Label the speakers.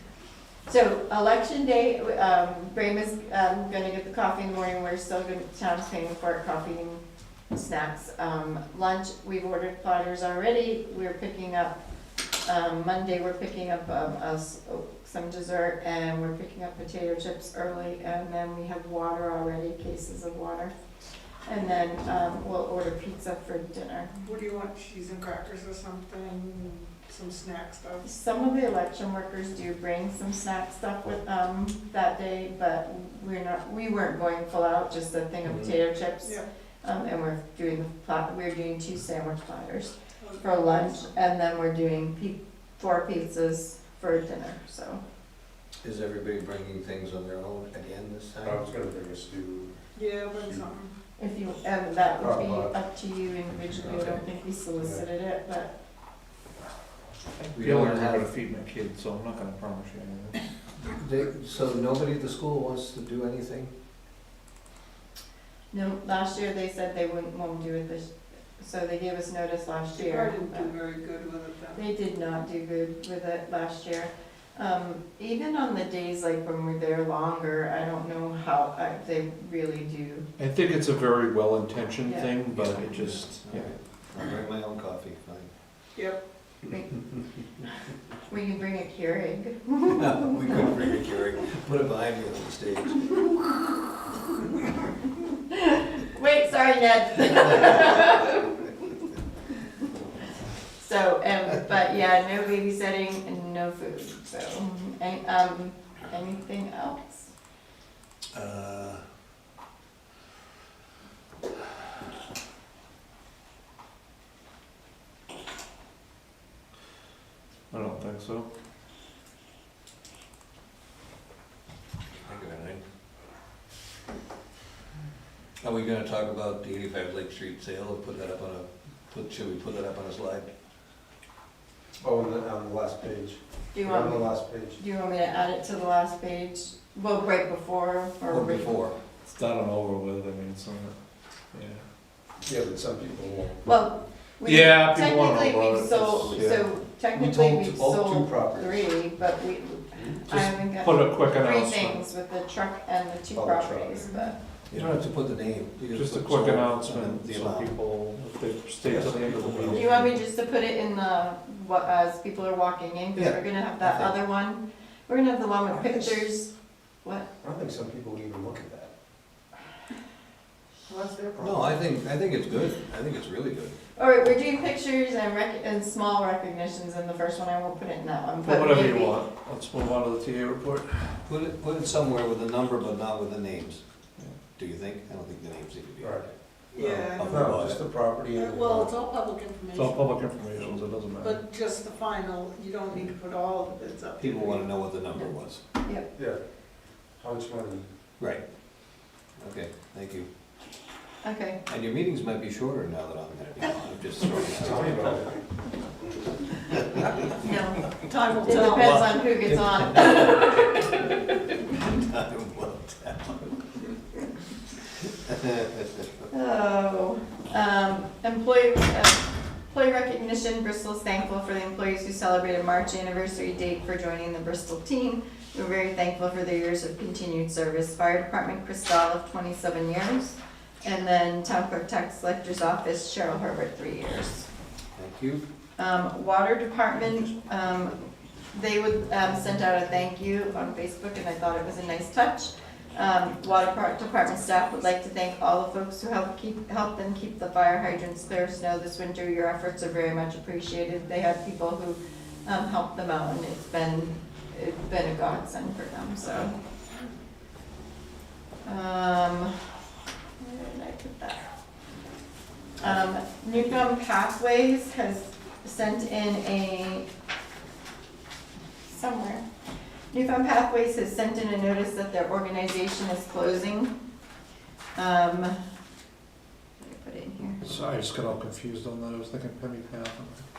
Speaker 1: So election day, um, Brama's, um, gonna get the coffee in the morning, we're still gonna, town's paying for our coffee and snacks. Um, lunch, we've ordered platters already, we're picking up, um, Monday, we're picking up, um, us, some dessert, and we're picking up potato chips early, and then we have water already, cases of water. And then, um, we'll order pizza for dinner.
Speaker 2: What do you want, cheese and crackers or something, some snack stuff?
Speaker 1: Some of the election workers do bring some snack stuff with them that day, but we're not, we weren't going full out, just a thing of
Speaker 3: Mhm.
Speaker 1: potato chips.
Speaker 2: Yeah.
Speaker 1: Um, and we're doing the plat, we're doing two sandwich platters for lunch, and then we're doing pi- four pizzas for dinner, so.
Speaker 4: Is everybody bringing things on their own again this time?
Speaker 5: I was gonna bring a stew.
Speaker 2: Yeah, bring something.
Speaker 1: If you, and that would be
Speaker 5: Oh, but-
Speaker 1: up to you individually, I don't think we solicited it, but
Speaker 4: We
Speaker 3: The only
Speaker 4: don't
Speaker 3: way I'm
Speaker 4: have-
Speaker 3: gonna feed my kids, so I'm not gonna promise you anything.
Speaker 4: They- So nobody at the school wants to do anything?
Speaker 1: no, last year they said they wouldn't, won't do it this, so they gave us notice last
Speaker 2: They
Speaker 1: year.
Speaker 2: probably didn't
Speaker 1: but-
Speaker 2: do very good with it then.
Speaker 1: They did not do good with it last year. Um, even on the days like when we're there longer, I don't know how, I, they really do.
Speaker 3: I think it's a very well-intentioned
Speaker 1: Yeah.
Speaker 3: thing, but it just, yeah.
Speaker 4: I'll bring my own coffee, fine.
Speaker 2: Yep,
Speaker 1: We can bring a Keurig.
Speaker 4: No, We couldn't bring a Keurig, put it behind me on the stage.
Speaker 1: Wait, sorry, Ned. So, um, but yeah, no babysitting and no food, so, and, um, anything else?
Speaker 4: Uh,
Speaker 3: I don't think so.
Speaker 4: I got it. Are we gonna talk about the eighty-five Lake Street sale and put that up on a, put, should we put that up on a slide?
Speaker 5: Oh, on the, on the last page.
Speaker 1: Do you
Speaker 5: On the
Speaker 1: want,
Speaker 5: last page.
Speaker 1: do you want me to add it to the last page? Well, right before or?
Speaker 4: Or before?
Speaker 3: It's done and over with, I mean, it's not, yeah.
Speaker 5: Yeah, but some people won't.
Speaker 1: Well, we
Speaker 3: Yeah, people wanna
Speaker 1: technically
Speaker 3: know about
Speaker 1: we've
Speaker 3: it,
Speaker 1: sold,
Speaker 3: it's- yeah.
Speaker 1: so
Speaker 5: We
Speaker 1: technically
Speaker 5: told
Speaker 1: we've
Speaker 5: two- all two
Speaker 1: sold
Speaker 5: properties.
Speaker 1: three, but we, I
Speaker 3: Just
Speaker 1: haven't
Speaker 3: Put
Speaker 1: got
Speaker 3: a quick
Speaker 1: three
Speaker 3: announcement.
Speaker 1: things with the truck and the two
Speaker 5: Oh, the truck.
Speaker 1: properties, but,
Speaker 4: You don't have to put the name. you
Speaker 3: Just a
Speaker 4: put
Speaker 3: quick
Speaker 4: sold and
Speaker 3: announcement,
Speaker 4: the
Speaker 3: so
Speaker 4: amount.
Speaker 3: people, if they stay till the end of the
Speaker 1: do
Speaker 3: meeting.
Speaker 1: you want me just to put it in the, what, as people are walking in? Cause
Speaker 4: Yeah,
Speaker 1: we're gonna have that
Speaker 4: I think.
Speaker 1: other one, we're gonna have the one with
Speaker 5: I think-
Speaker 1: pictures, what?
Speaker 5: I don't think some people would even look at that.
Speaker 2: well, that's their problem.
Speaker 4: No, I think, I think it's good. I think it's really good.
Speaker 1: Alright, we're doing pictures and rec, and small recognitions in the first one, I won't put it in that one,
Speaker 3: Well,
Speaker 1: but
Speaker 3: Whatever you
Speaker 1: maybe-
Speaker 3: want, let's move on to the TA report.
Speaker 4: Put it, put it somewhere with a number, but not with the names. Do you think? I don't think the names need to be.
Speaker 5: Right.
Speaker 2: Yeah.
Speaker 5: No, just the property.
Speaker 2: Uh,
Speaker 5: and-
Speaker 2: Well, it's all public
Speaker 3: It's all
Speaker 2: information,
Speaker 3: public information, so it doesn't matter.
Speaker 2: but just the final, you don't need to put all the bids up.
Speaker 4: People wanna know what the number was.
Speaker 5: Yeah. How much money?
Speaker 4: Right. Okay, thank you.
Speaker 1: Okay,
Speaker 4: And your meetings might be shorter now that I'm gonna be on. I'm just throwing that
Speaker 5: Tell me
Speaker 4: out.
Speaker 5: about it.
Speaker 1: no, time, it
Speaker 4: tell.
Speaker 1: depends on who gets on.
Speaker 4: Time will tell.
Speaker 1: Oh, um, employee, uh, employee recognition, Bristol's thankful for the employees who celebrated March anniversary date for joining the Bristol team. We're very thankful for their years of continued service. Fire Department, Chris Dahl of twenty-seven years. And then Town Clerk Tax Collector's Office, Cheryl Herbert, three years.
Speaker 4: Thank you.
Speaker 1: Um, water department, um, they would, um, sent out a thank you on Facebook and I thought it was a nice touch. Um, water par- department staff would like to thank all the folks who helped keep, helped them keep the fire hydrants clear of snow this winter. Your efforts are very much appreciated. They had people who, um, helped them out and it's been, it's been a godsend for them, so. Um, where did I put that? Um, Newcomb Pathways has sent in a, somewhere. Newfound Pathways has sent in a notice that their organization is closing. Um, let me put it in here.
Speaker 3: Sorry, I just got all confused on that, I was thinking Penny Path.